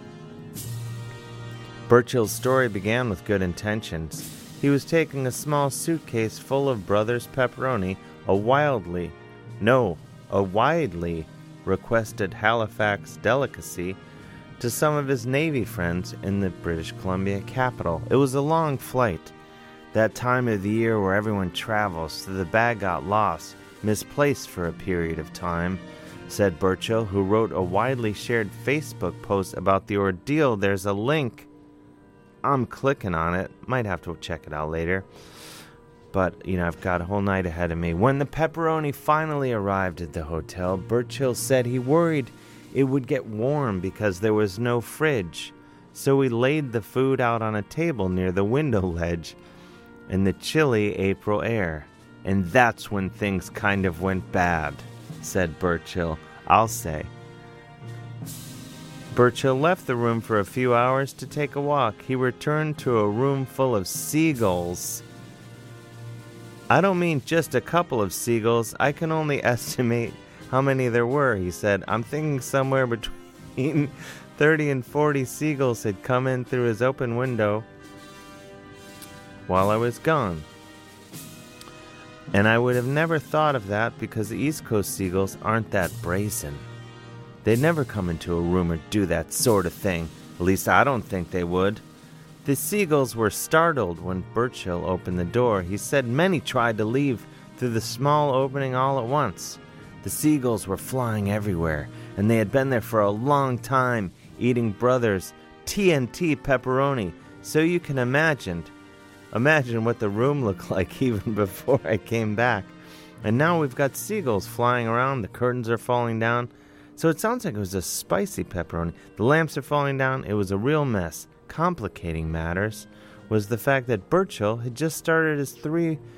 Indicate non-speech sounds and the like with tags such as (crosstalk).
Burchill's story began with good intentions. He was taking a small suitcase full of Brothers Pepperoni, a wildly, no, a widely requested Halifax delicacy, to some of his Navy friends in the British Columbia capital. It was a long flight, that time of the year where everyone travels, so the bag got lost, misplaced for a period of time, said Burchill, who wrote a widely shared Facebook post about the ordeal. There's a link. I'm clicking on it. Might have to check it out later. But, you know, I've got a whole night ahead of me. When the pepperoni finally arrived at the hotel, Burchill said he worried it would get warm because there was no fridge. So he laid the food out on a table near the window (laughs) ledge in the chilly April air. And that's when things kind of went bad, said Burchill. I'll say. Burchill left the room for a few hours to take a walk. He returned to a room full of seagulls. I don't mean just a couple of seagulls. I can only (laughs) estimate how many there were, he said. I'm thinking somewhere between (laughs) 30 and 40 seagulls had come in through his open window while I was gone. And I would have never thought of that because the East Coast seagulls aren't that brazen. They'd never come into a room or do that sort of thing. At least I don't think they would. The seagulls were startled when Birchill opened the door. He said many tried to leave through the small opening all at once. The seagulls were flying everywhere, and they had been there for a long time, eating brothers TNT pepperoni. So you can imagine, imagine what the room looked (laughs) like even before I came back. And now we've got seagulls flying around, the curtains are falling down. So it sounds like it was a spicy pepperoni. The lamps are falling down. It was a real mess. Complicating matters was the fact that Burchill had just started his three